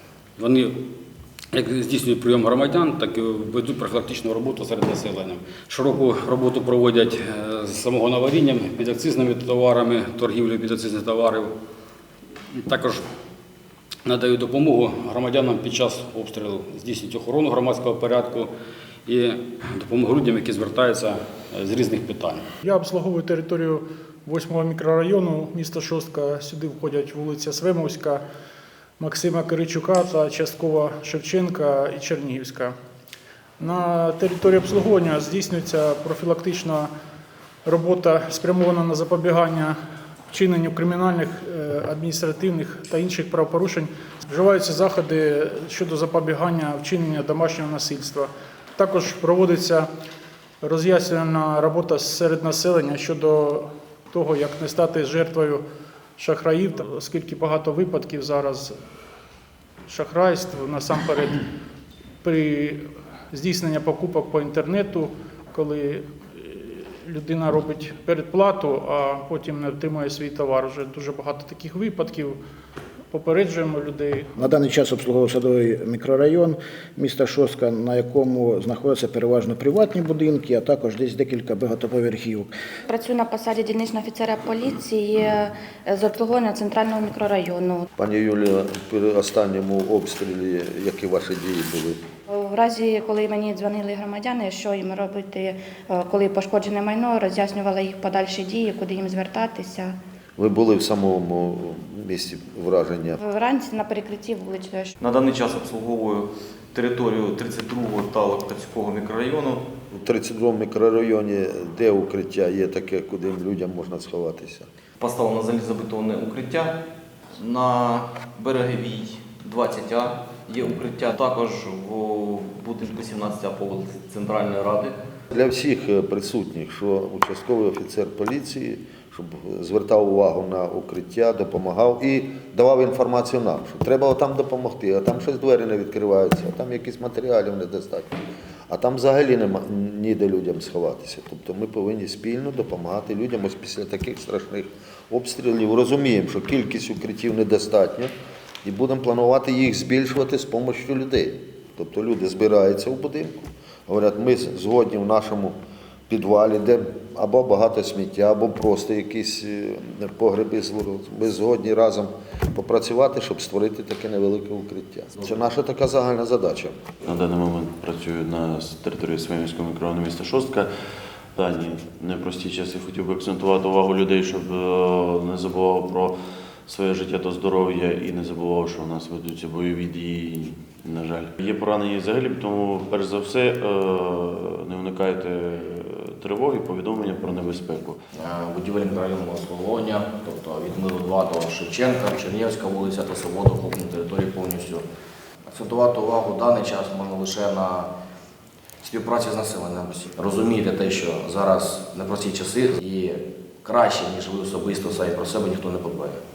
Вони як здійснюють прийом громадян, так і ведуть профілактичну роботу серед населення. Широку роботу проводять е, з самого наварінням, підакцизними товарами, торгівлею підакцизних товарів. Також надають допомогу громадянам під час обстрілу, здійснюють охорону громадського порядку і допомогу людям, які звертаються е, з різних питань. Я обслуговую територію 8 мікрорайону міста Шостка. Сюди входять вулиця Свемовська, Максима Киричука та частково Шевченка і Чернігівська. На території обслуговування здійснюється профілактична робота, спрямована на запобігання вчиненню кримінальних, е, адміністративних та інших правопорушень. Вживаються заходи щодо запобігання вчинення домашнього насильства. Також проводиться роз'яснювальна робота серед населення щодо того, як не стати жертвою шахраїв, оскільки багато випадків зараз шахрайств насамперед при здійсненні покупок по інтернету, коли людина робить передплату, а потім не отримує свій товар. Вже дуже багато таких випадків. Попереджуємо людей. На даний час обслуговує садовий мікрорайон міста Шостка, на якому знаходяться переважно приватні будинки, а також десь декілька багатоповерхівок. Працюю на посаді дільничного офіцера поліції е, з обслуговування центрального мікрорайону. Пані Юлія, при останньому обстрілі, які ваші дії були? В разі, коли мені дзвонили громадяни, що їм робити, е, коли пошкоджене майно, роз'яснювала їх подальші дії, куди їм звертатися. Ви були в самому місці враження. Вранці на перекритті вуличної На даний час обслуговую територію 32-го та Лактацького мікрорайону. У 32 мікрорайоні, де укриття є таке, куди людям можна сховатися? Поставлено залізобетонне укриття. На береговій 20А є укриття. Також в будинку 17А по Центральної Ради. Для всіх е, присутніх, що участковий офіцер поліції, щоб звертав увагу на укриття, допомагав і давав інформацію нам, що треба там допомогти, а там щось двері не відкриваються, а там якісь матеріалів недостатньо. А там взагалі нема ніде людям сховатися. Тобто ми повинні спільно допомагати людям ось після таких страшних обстрілів. Розуміємо, що кількість укриттів недостатньо, і будемо планувати їх збільшувати з допомогою людей. Тобто люди збираються в будинку, говорять, ми згодні в нашому підвалі, де або багато сміття, або просто якісь е, погреби. зло- Ми згодні разом попрацювати, щоб створити таке невелике укриття. Це наша така загальна задача. На даний момент працюю на території Свинівського мікрорайону міста Шостка. Дані непрості часи хотів би акцентувати увагу людей, щоб е, не забував про своє життя та здоров'я і не забував, що у нас ведуться бойові дії. На жаль, є поранені загиблі, тому перш за все е, не уникайте е, тривоги, повідомлення про небезпеку. Е, будівель мікрорайонного обслуговування, тобто від Миру 2 до Шевченка, Чернігівська вулиця та Свобода охоплені території повністю. Акцентувати увагу в даний час можна лише на співпраці з населенням. Розуміти те, що зараз непрості часи і краще, ніж ви особисто самі про себе ніхто не подбає.